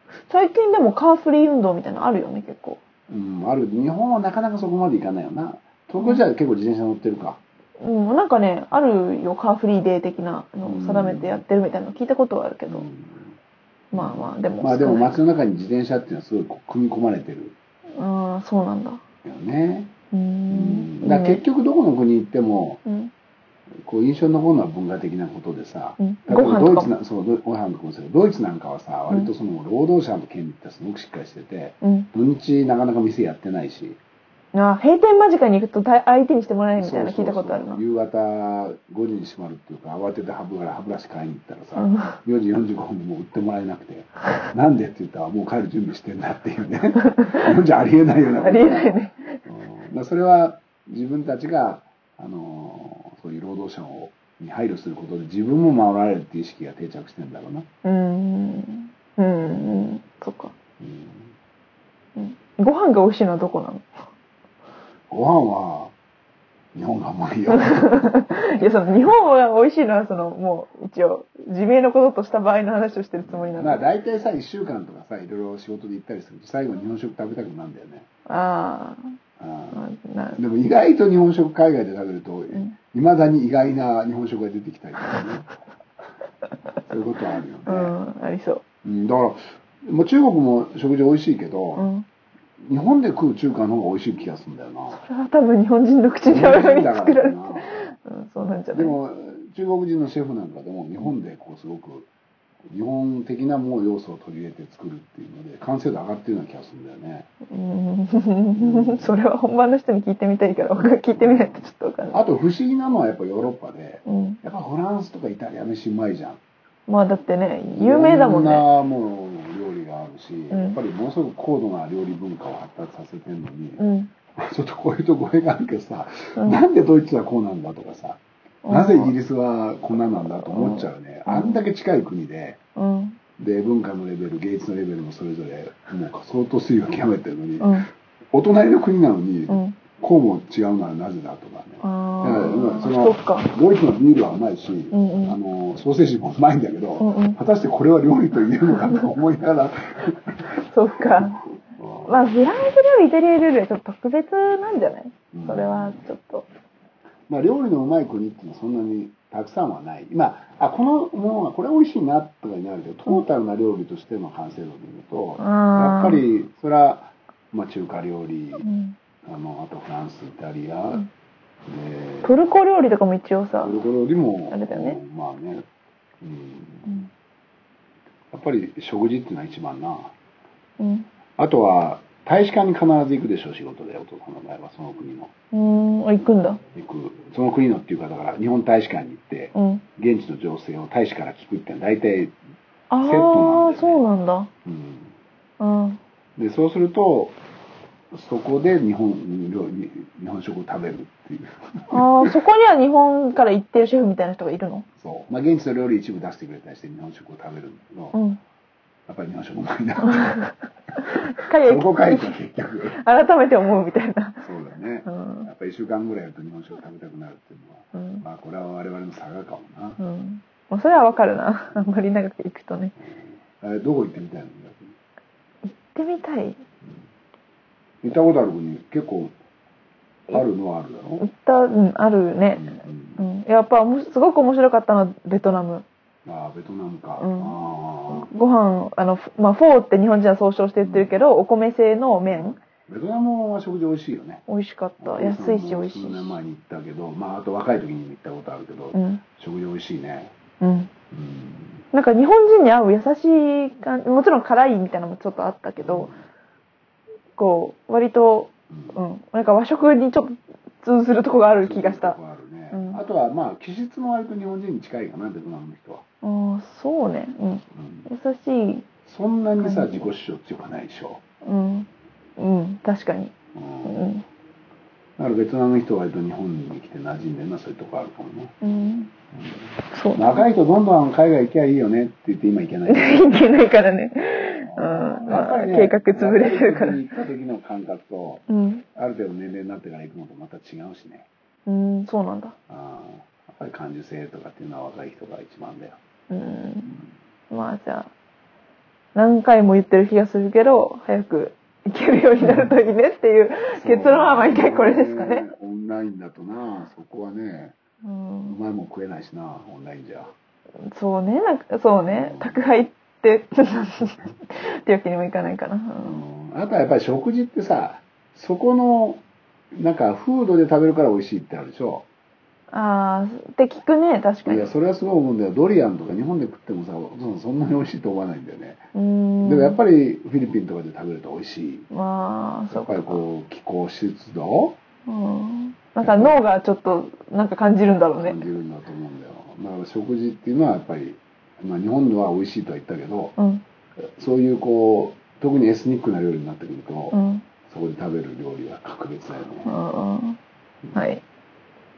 最近でもカーフリー運動みたいなのあるよね、結構。うん、ある日本はなかなかそこまでいかないよな東京じゃ結構自転車乗ってるか、うん、なんかね、あるよ、カーフリーデー的なのうをん定めてやってるみたいなの聞いたことはあるけど、うんまあまあ、でもまあでも少ない街の中に自転車っていうのはすごいこう組み込まれてるああ、そうなんだ。よね、うー。うんん、だから結局どこの国行ってもうん。こう印象に残るのは文化的なことでさ、うん例えばご飯とかもドイツなそうドご飯とかもそうだけどドイツなんかはさ割とその労働者の権利ってすごくしっかりしててうん。土日なかなか店やってないしああ、閉店間近に行くと大相手にしてもらえないみたいなそ聞ういそたうそうことあるな。う夕方5時に閉まるっていうか慌てて歯ブラ歯ブラシ買いに行ったらさ、ん 4時45分にもう売ってもらえなくて「なんで?」って言ったら「もう帰る準備してんだ」っていうね 日本じゃありえないようなこあとりえないね。うんまあそれは自分たちが、あのーそういう労働者をに配慮することで自分も守られるっていう意識が定着してんだろうな、うーん。うん、うん。そっか。うんうん。ご飯が美味しいのはどこなの ご飯は日本が甘いよいや、その、日本は美味しいのは、その、もう、一応、自明のこととした場合の話をしてるつもりなんまあだ。大体さ1週間とかさいろいろ仕事で行ったりすると最後に日本食食べたくなるんだよね、あうんあ、まあ、なでも意外と日本食海外で食べるとんいま、未だに意外な日本食が出てきたりとか ねそういうことはあるよね、うん、ありそう。うんだからもう中国も食事美味しいけど、うん。日本で食う中華の方が美味しい気がするんだよ な。それは多分日本人の口に合うようにだ作かられらて。な。うん、そうなんじゃなでいも中国人のシェフなんかでも日本でこうすごく日本的なもう要素を取り入れて作るっていうので完成度上がってるような気がするんだよね。うん、 それは本番の人に聞いてみたいから、僕は聞いてみないとちょっとわかんない。あと不思議なのはやっぱヨーロッパでうん。やっぱフランスとかイタリア飯うまいじゃん。まあだってね、有名だもんいね。ろんなもう料理があるし、んやっぱりものすごく高度な料理文化を発達させてるのに、うん。 ちょっとこういうと語弊があるけどさ、うんなんでドイツはこうなんだとかさ、うんなぜイギリスはこんなんなんだと思っちゃうね。うんあんだけ近い国で、うん。で、文化のレベル、芸術のレベルもそれぞれ、もう相当水を極めてるのに、うん。お隣の国なのに、うん。こうも違うのはなぜだとかね。だあからあ、今そそのっか。ドイツのビールはうまいし、んうんあのソーセージもうまいんだけど、うんうん果たしてこれは料理と言えるのかと思いながら、そっか。 まあ、フランス料理、イタリア料理はちょっと特別なんじゃないうんそれはちょっと。まあ、料理のうまい国っていうのはそんなにたくさんはない、今あこのものはこれ美味しいなとかになるけどトータルな料理としての完成度でいうと、やあっーぱりそれは、まあ、中華料理、うん。あのあとフランスイタリア、んでトルコ料理とかも一応さト、ルコ料理もあれだよねまあね、うんうん。やっぱり食事っていうのは一番なうん。あとは大使館に必ず行くでしょう仕事でお父さんの場合はその国のうーん、あ行くんだ。行くその国のっていうかだから日本大使館に行って、うん。現地の情勢を大使から聞くってのは大体、あセットあなんだよね、そうなんだ。うん、うん。でそうするとそこで日本料理日本食を食べるっていうああ、そこには日本から行ってるシェフみたいな人がいるのそう、まあ、現地の料理一部出してくれたりして日本食を食べるんだけど、うやん。っぱり日本食うまいな海って 外そ行こき帰って結局改めて思うみたいな。そうだねうんやっぱり1週間ぐらいやると日本食食べたくなるっていうのは、うんまあこれは我々の差がかもなう、ん。まあ、それはわかるな。あんまり長く行くとね。あれどこ行ってみたい行のってみたい。行ったことある国結構あるのはあるだろ行った、うん、あるね。うんう、ん。やっぱ、おもしすごく面白かったのはベトナム。ああベトナムか、うんああご飯、あの、ふまあ、フォーって日本人は総称して言ってるけど、お米製の麺、ベトナムは食事美味しいよね美味しかった。安いし美味しいし数。年前に行ったけど、まあ、あと若い時にも行ったことあるけど、うん。食事美味しいねうん。うんなんか日本人に合う優しい感じ、もちろん辛いみたいなのもちょっとあったけど、こう、割と、うんうん、なんか和食にちょっと通ずるとこがある気がしたそう。いうとこあるねうんあとはまあ気質も割と日本人に近いかなベトナムの人は、ああ、そうね。うん。うん、優しい。そんなにさ自己主張強くないでしょ、うん。うん、確かに。う、うんだん。からベトナムの人は割と日本に来て馴染んでるのはそういうとこあるかもねうん。そうね。若い人どんどん海外行きゃいいよねって言って今行けな いいけないからね。うん。やっぱまあ、りね計画潰れてるから若い。時に行った時の感覚とうん。ある程度年齢になってから行くのとまた違うしねうん、そうなんだ。ああぱり感受性とかっていうのは若い人が一番だよ。うん。まあじゃあ、何回も言ってる気がするけど、早く行けるようになるといいねっていう。結論は毎回これですかねそう。オンラインだとな、そこはね、う、うんまいもん食えないしな、オンラインじゃ。そうね、なんかそうね、宅配って、っていうわけにもいかないかな。ううんん。あとはやっぱり食事ってさ、そこの、なんか、フードで食べるから美味しいってあるでしょ。ああ、って聞くね、確かいに。や、それはすごい思うんだよ。ドリアンとか日本で食ってもさ、そそんなに美味しいと思わないんだよね。うん。でもやっぱりフィリピンとかで食べると美味しい。まあ、やそっうぱかり。こう、気候、湿度うん。なんか脳がちょっと、なんか感じるんだろうね感。じるんだと思うんだよ。だから食事っていうのはやっぱり、まあ日本では美味しいとは言ったけど、うん。そういうこう、特にエスニックな料理になってくると、うん。そこで食べる料理は格別だよね。うんはい。